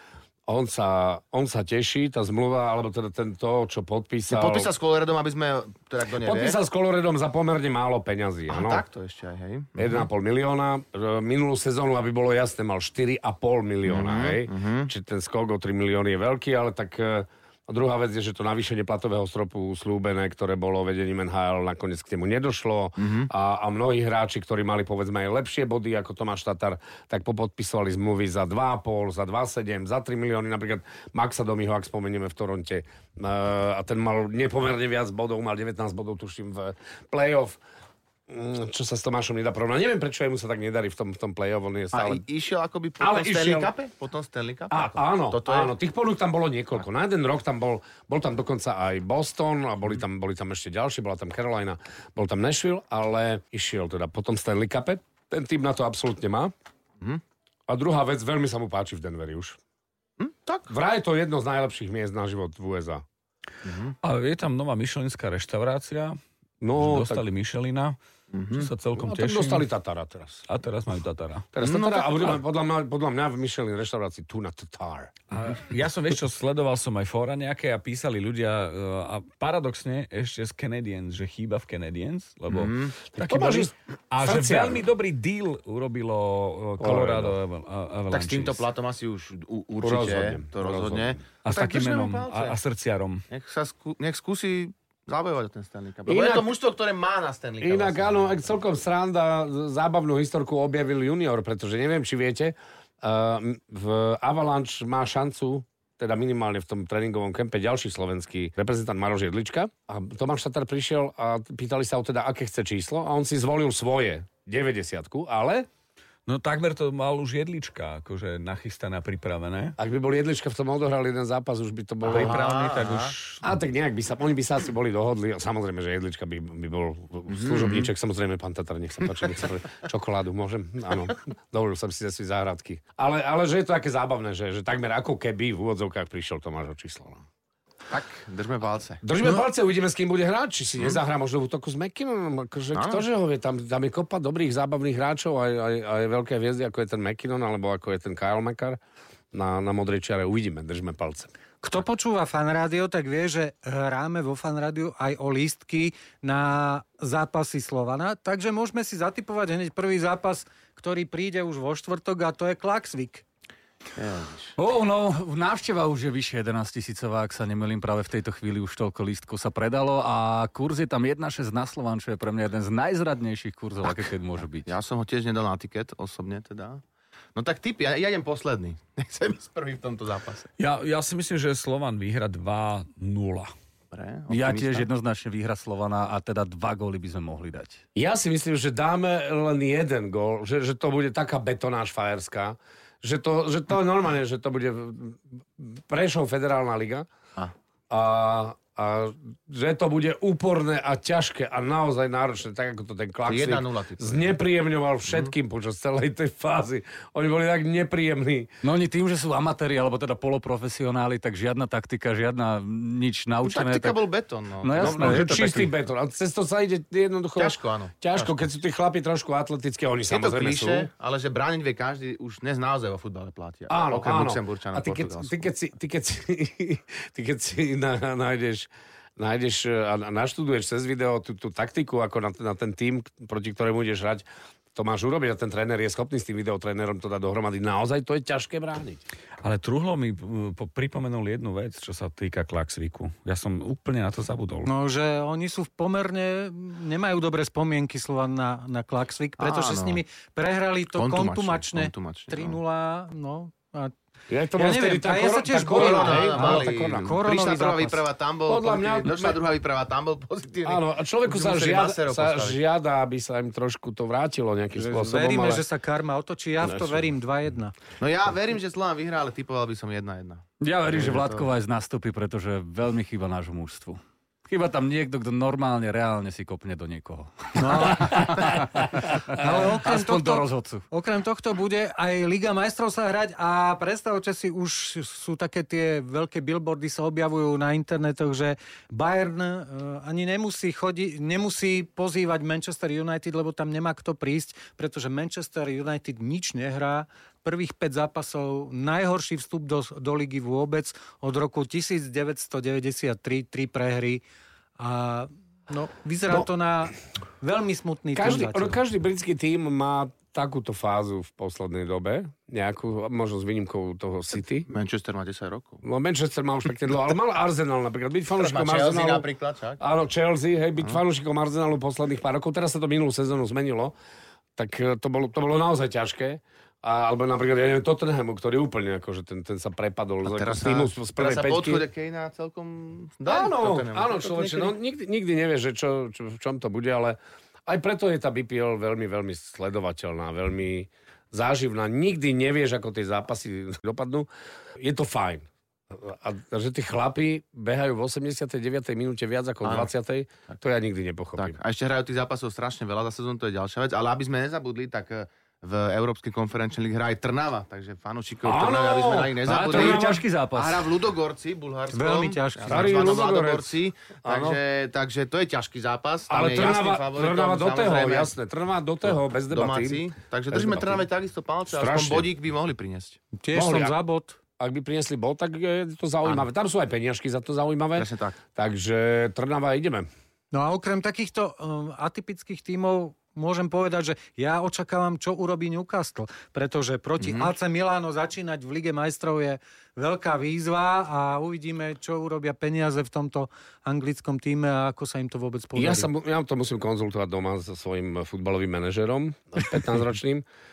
On sa, on sa teší, tá zmluva, alebo teda ten to, čo podpísal. Podpísal s Coloredom, aby sme, teda kto nevie. podpísal s Coloredom za pomerne málo peňazí. Aha, áno. takto ešte aj, hej. 1,5 milióna. E, Minulú sezónu, aby bolo jasné, mal 4,5 milióna. Mm-hmm, hej? Mm-hmm. Čiže ten skok o 3 milióny je veľký, ale tak... e, A druhá vec je, že to navýšenie platového stropu slúbené, ktoré bolo vedením NHL, nakoniec k nemu nedošlo. Mm-hmm. A, a mnohí hráči, ktorí mali povedzme aj lepšie body ako Tomáš Tatar, tak popodpisovali zmluvy za 2,5, za 2,7, za 3 milióny. Napríklad Maxa Domiho, ak spomenieme v Toronte. E, a ten mal nepomerne viac bodov, mal 19 bodov, tuším, v playoff. Mm, čo sa s Tomášom nedá porovnať. Neviem, prečo jemu sa tak nedarí v tom, v tom play-off, on je A stále... i- išiel akoby po Ale tom Stanley išiel. Cupe? Po tom Stanley Cupe? A, Ako- áno, Toto je- áno, tých ponúk tam bolo niekoľko. Na jeden rok tam bol, bol tam dokonca aj Boston a Mhm. boli tam, boli tam ešte ďalší, bola tam Carolina, bol tam Nashville, ale išiel teda potom Stanley Cup. Ten tým na to absolútne má. Mhm. A druhá vec, veľmi sa mu páči v Denveri už. Hm, tak. Vraj je to jedno z najlepších miest na život v USA. A je tam nová myšlenská reštaurácia, No, tak, Dostali Michelina, čo sa celkom no tak teším. dostali Tatara teraz. A teraz majú Tatara. Teraz No, Tatara, a budeme, podľa, mňa, podľa mňa v Michelin reštaurácii tu na Tatar. A ja som, vieš čo, sledoval som aj fóra nejaké a písali ľudia e, a paradoxne ešte z Canadiens, že chýba v Canadiens, lebo Mhm. mm, Tak to máš ísť a že srdciar. veľmi dobrý deal urobilo e, Colorado Aval- A- Avalanche. no. Tak s týmto platom asi už u, určite Rozhodne, to rozhodne. A s Tak takým držme mu menom palce. a, a srdciarom. Nech, sa skú, nech skúsi zabojovať o ten Stanley Cup. Lebo Inak- je to mužstvo, ktoré má na Stanley Cup. Inak vlastne. áno, ak celkom sranda, z- zábavnú historku objavil junior, pretože neviem, či viete, ehm, v Avalanche má šancu teda minimálne v tom tréningovom kempe ďalší slovenský reprezentant Maroš Jedlička. A Tomáš Tatar prišiel a t- pýtali sa ho teda, aké chce číslo a on si zvolil svoje, 90 ale No takmer to mal už jedlička, akože nachystaná, pripravené. ak by bol Jedlička v tom odohral jeden zápas, už by to bolo... Pripravený, tak už... A tak nejak by sa, oni by sa asi boli dohodli. Samozrejme, že jedlička by, by bol služobníček. Samozrejme, pán Tatar, nech sa páči, nech sa páči. Čokoládu môžem? Áno, dovolil som si zase záhradky. Ale, ale že je to také zábavné, že, že takmer ako keby v úvodzovkách prišiel Tomáš o číslo. no. Tak, držme palce. Držíme no. palce, uvidíme, s kým bude hrať. Či si nezahrá možno v útoku s Mekinom. Akože, Áno. ktože ho vie, tam, tam je kopa dobrých zábavných hráčov aj, aj, aj veľké hviezdy, ako je ten Mekinon, alebo ako je ten Kyle Makar na, na modrej čiare. Uvidíme, držme palce. Kto počúva fanrádio, tak vie, že hráme vo fanrádiu aj o lístky na zápasy Slovana, takže môžeme si zatipovať hneď prvý zápas, ktorý príde už vo štvrtok a to je Klaxvik. Oh, no, návšteva už je vyššie 11 tisícová, ak sa nemýlim, práve v tejto chvíli už toľko lístkov sa predalo a kurz je tam 1,6 na Slovan, čo je pre mňa jeden z najzradnejších kurzov, aké keď môže byť. Ja som ho tiež nedal na tiket, osobne teda. No tak typ, ja, ja idem posledný. Nechcem ísť prvý v tomto zápase. Ja, ja si myslím, že Slovan vyhra 2-0. Dobre, Ja optimista. tiež jednoznačne vyhra Slovana a teda dva góly by sme mohli dať. Ja si myslím, že dáme len jeden gól, že, že to bude taká betonáž fajerská, že to, že to normálne, že to bude v- Prešov federálna liga A. a, a že to bude úporné a ťažké a naozaj náročné, tak ako to ten Klaxvik 1:0 ty povieš. znepríjemňoval všetkým počas celej tej fázy. Oni boli tak nepríjemní. No oni tým, že sú amatéri alebo teda poloprofesionáli, tak žiadna taktika, žiadna nič No, naučené. Taktika bol betón, no. No jasné, No, je že to čistý taký... taký... betón. A cez to sa ide jednoducho... Ťažko, áno. Ťažko, keď sú tí chlapi trošku atletické, oni Je to samozrejme sú. klišé, ale že brániť vie každý, už dnes naozaj vo futbale platí. Áno, Okrem áno. a Luxemburčana, ty keď, Portugalsku. ty keď si, ty keď si, ty keď si na, nájdeš, nájdeš e, a a naštuduješ cez video tú, tú taktiku, ako na, na ten tým, proti ktorému ideš hrať, to máš urobiť a ten tréner je schopný s tým videotrénerom to dať dohromady. Naozaj to je ťažké brániť. Ale Truhlo mi mm, po- pripomenul jednu vec, čo sa týka Klaxviku. Ja som úplne na to zabudol. No, že oni sú v pomerne, nemajú dobré spomienky Slovan na, na Klaxvik, pretože Áno. s nimi prehrali to Kontumačne, kontumačné, 3-0, kontumačne, no. A Ja, to Ja bolo neviem, vtedy tá a ja koro- sa tiež tá bojím, korona, Korona, hej? áno, Bola mali- tá korona. Koronový Prišla prvá zápas. výprava, tam bol Podľa mňa- pozitívny, došla druhá výprava, tam bol pozitívny. Áno, a človeku Už sa museli žiada, Maserov sa postaviť. žiada, aby sa im trošku to vrátilo nejakým že spôsobom. veríme, ale... že sa karma otočí, ja v to Našu. verím 2-1. No ja verím, že Slovan vyhrá, ale typoval by som 1-1. Ja verím, Je že to- Vládková aj nastúpi, pretože veľmi chýba nášmu mužstvu. Chýba tam niekto, kto normálne, reálne si kopne do niekoho. No, Ale okrem Aspoň tohto, do rozhodcu. Okrem tohto bude aj Liga majstrov sa hrať a predstavte si, už sú také tie veľké billboardy sa objavujú na internetoch, že Bayern e, ani nemusí, chodi, nemusí pozývať Manchester United, lebo tam nemá kto prísť, pretože Manchester United nič nehrá. Prvých 5 zápasov, najhorší vstup do, do ligy vôbec od roku 1993, 3 prehry a no, vyzerá No. to na veľmi smutný tým Každý, zatiaľ. no, každý britský tým má takúto fázu v poslednej dobe, nejakú, možno s výnimkou toho City. Manchester má 10 rokov. No Manchester má už pekne dlho, ale mal Arsenal napríklad. Byť fanúšikom Má Chelsea Arsenalu... napríklad, čak. Áno, Chelsea, hej, byť fanúšikom Arsenalu posledných pár rokov. Teraz sa to minulú sezónu zmenilo, tak e, to bolo, to bolo naozaj ťažké. A, alebo napríklad, ja neviem, Tottenhamu, ktorý úplne akože ten, ten sa prepadol z, Teraz z sa, týmu z, z teraz prvej sa po peťky. odchode Kejna celkom darí. Áno, Tottenhamu. áno, To- to človeče, niekedy- no nikdy, nikdy nevieš, že čo, čo, v čom to bude, ale aj preto je tá BPL veľmi, veľmi sledovateľná, veľmi záživná. Nikdy nevieš, ako tie zápasy dopadnú. Je to fajn. A a že tí chlapi behajú v 89. minúte viac ako v Áno. 20. To ja nikdy nepochopím. Tak, a ešte hrajú tých zápasov strašne veľa za sezón, to je ďalšia vec, ale aby sme nezabudli, tak eh, v Európskej konferenčnej lige hrá aj Trnava, takže fanúšikov Áno! Trnava, aby sme na nich to je nezabudli. ťažký zápas. A hra v Ludogorci, Bulharskom. Veľmi ťažký. Starý Starý Ludogorec. Ludogorci, takže, takže to je ťažký zápas. Tam Ale je jasným Trnava, favoritom, Trnava do toho, samozrejme, jasné. Trnava do toho, bez Domáci. debaty. Takže Bez držíme debaty. Trnave takisto palce, aspoň Strašne. bodík by mohli priniesť. Tiež Mohli, som ak- za bod. Ak by priniesli bol, tak je to zaujímavé. Tam sú aj peniažky za to zaujímavé. Presne tak. Takže Trnava ideme. No a okrem takýchto um, atypických tímov môžem povedať, že ja očakávam, čo urobí Newcastle, pretože proti mm-hmm. AC Milano začínať v Lige majstrov je veľká výzva a uvidíme, čo urobia peniaze v tomto anglickom týme a ako sa im to vôbec podarí. Ja, sa, mu- ja to musím konzultovať doma so svojím futbalovým manažerom, 15-ročným,